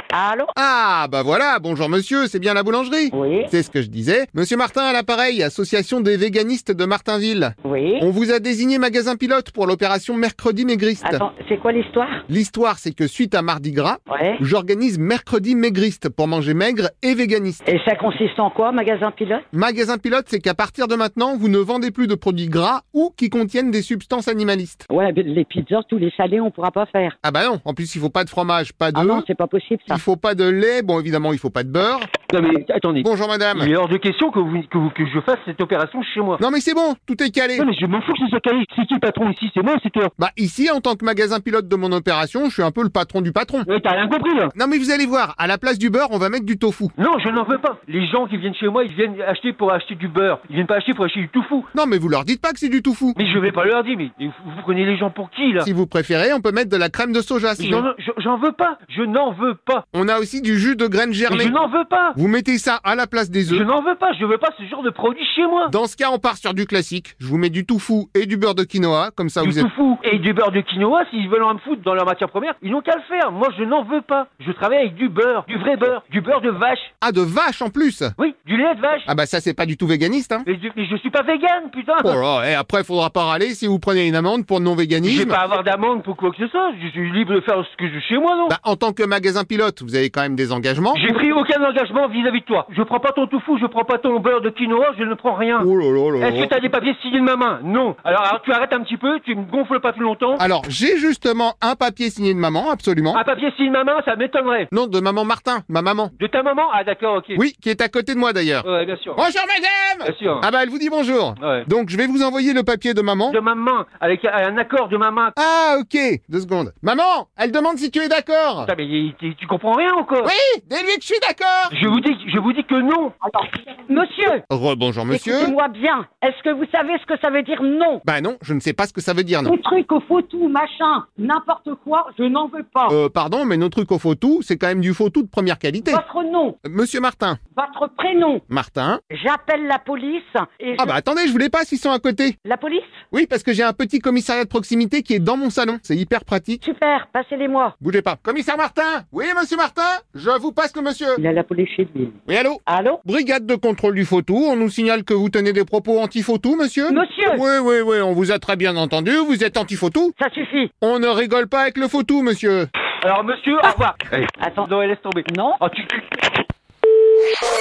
Allô Ah, bah voilà, bonjour monsieur, c'est bien la boulangerie Oui, C'est ce que je disais. Monsieur Martin à l'appareil, association des véganistes de Martinville. oui. On vous a désigné magasin pilote pour l'opération Mercredi Maigriste. Attends, c'est quoi l'histoire L'histoire, c'est que suite à Mardi Gras, Ouais. j'organise Mercredi Maigriste pour manger maigre et véganiste. Et ça consiste en quoi, magasin pilote Magasin pilote, c'est qu'à partir de maintenant, vous ne vendez plus de produits gras ou qui contiennent des substances animalistes. Ouais, mais les pizzas, tous les salés, on pourra pas faire. Ah bah non, en plus, il faut pas de fromage, pas Ah d'œufs, non, c'est pas possible ça. il faut pas de lait, bon évidemment, il faut pas de beurre. Non mais attendez, Bonjour madame. il est hors de question que, vous, que, vous- que je fasse cette opération chez moi. Non mais c'est bon, tout est calé. Non mais je m'en fous que ce soit calé. C'est qui le patron ici C'est moi ou c'est toi Bah ici, en tant que magasin pilote de mon opération, je suis un peu le patron du patron. Ouais, Euh, t'as rien compris là Non mais vous allez voir, à la place du beurre, on va mettre du tofu. Non, je n'en veux pas. Les gens qui viennent chez moi, ils viennent acheter pour acheter du beurre. Ils viennent pas acheter pour acheter du tofu. Non mais vous leur dites pas que c'est du tofu. Mais je vais pas leur dire, mais mais vous, vous prenez les gens pour qui là Si vous préférez, on peut mettre de la crème de soja Mais sinon. J'en je- j'en veux pas. Je n'en veux pas. On a aussi du jus de graines Mais germées. je n'en veux pas. Vous mettez ça à la place des Je œufs. n'en veux pas. Je veux pas ce genre de produit chez moi. Dans ce cas, on part sur du classique. Je vous mets du tofu et du beurre de quinoa, comme ça Du vous êtes... tofu et du beurre de quinoa, s'ils veulent en me foutre dans leur matière première, ils n'ont qu'à le faire. Moi, je n'en veux pas. Je travaille avec du beurre, du vrai beurre, du beurre de vache. Ah, de vache en plus Oui, du lait de vache. Ah bah ça, c'est pas du tout véganiste, hein Mais, je- mais je suis pas vegan, putain. Oh là, et après, faudra pas râler si vous prenez une amende pour je vais non-véganisme. pas avoir d'amende pour quoi que ce soit. Je suis libre de faire ce que je veux chez moi, non Bah, en tant que magasin pilote, vous avez quand même des engagements. J'ai pris aucun engagement vis-à-vis de toi. Je prends pas ton tofu, je prends pas ton beurre de quinoa, je ne prends rien. Oh là là là Est-ce là. que t'as des papiers signés de ma main Non. Alors, alors, tu arrêtes un petit peu, tu me gonfles pas plus longtemps. Alors, j'ai justement un papier signé de maman, absolument. Un papier signé de ma main, ça m'étonnerait. Non, de maman Martin, ma maman. De ta maman Ah d'accord, ok. Oui, Oh. qui est à côté de moi d'ailleurs. Ouais, bien sûr. Bonjour madame Bien sûr. Ah bah elle vous dit bonjour. Ouais. Donc je vais vous envoyer le papier de maman. de ma main, avec un- un accord de ma main. Ah ok, deux secondes. Maman, elle demande si tu es d'accord. Putain, mais il- tu, tu comprends rien encore Oui, dis-lui que je suis d'accord. Je vous dis, je vous dis que non. Monsieur, Rebonjour monsieur. écoutez-moi bien. Est-ce que vous savez ce que ça veut dire non Bah non, je ne sais pas ce que ça veut dire non. Les trucs au faux tout, machin, n'importe quoi, je n'en veux pas. Euh, pardon, mais nos trucs au faux tout, c'est quand même du faux tout de première qualité. Euh, Votre nom, Monsieur Martin. votre prénom. Martin. J'appelle la police et Ah je- bah attendez, je voulais pas s'ils sont à côté. La police Oui, parce que j'ai un petit commissariat de proximité qui est dans mon salon. C'est hyper pratique. Super, passez-les-moi. Bougez pas. Commissaire Martin Oui, monsieur Martin Je vous passe le monsieur. Il a la police chez lui. Oui, allô Allô Brigade de contrôle du fautou, on nous signale que vous tenez des propos anti-fautou, monsieur Monsieur Oui, oui, oui, on vous a très bien entendu, vous êtes anti-fautou. Ça suffit. On ne rigole pas avec le fautou, monsieur. Alors monsieur, au revoir. Attends. Non, laisse tomber. Non Oh, tu- tu-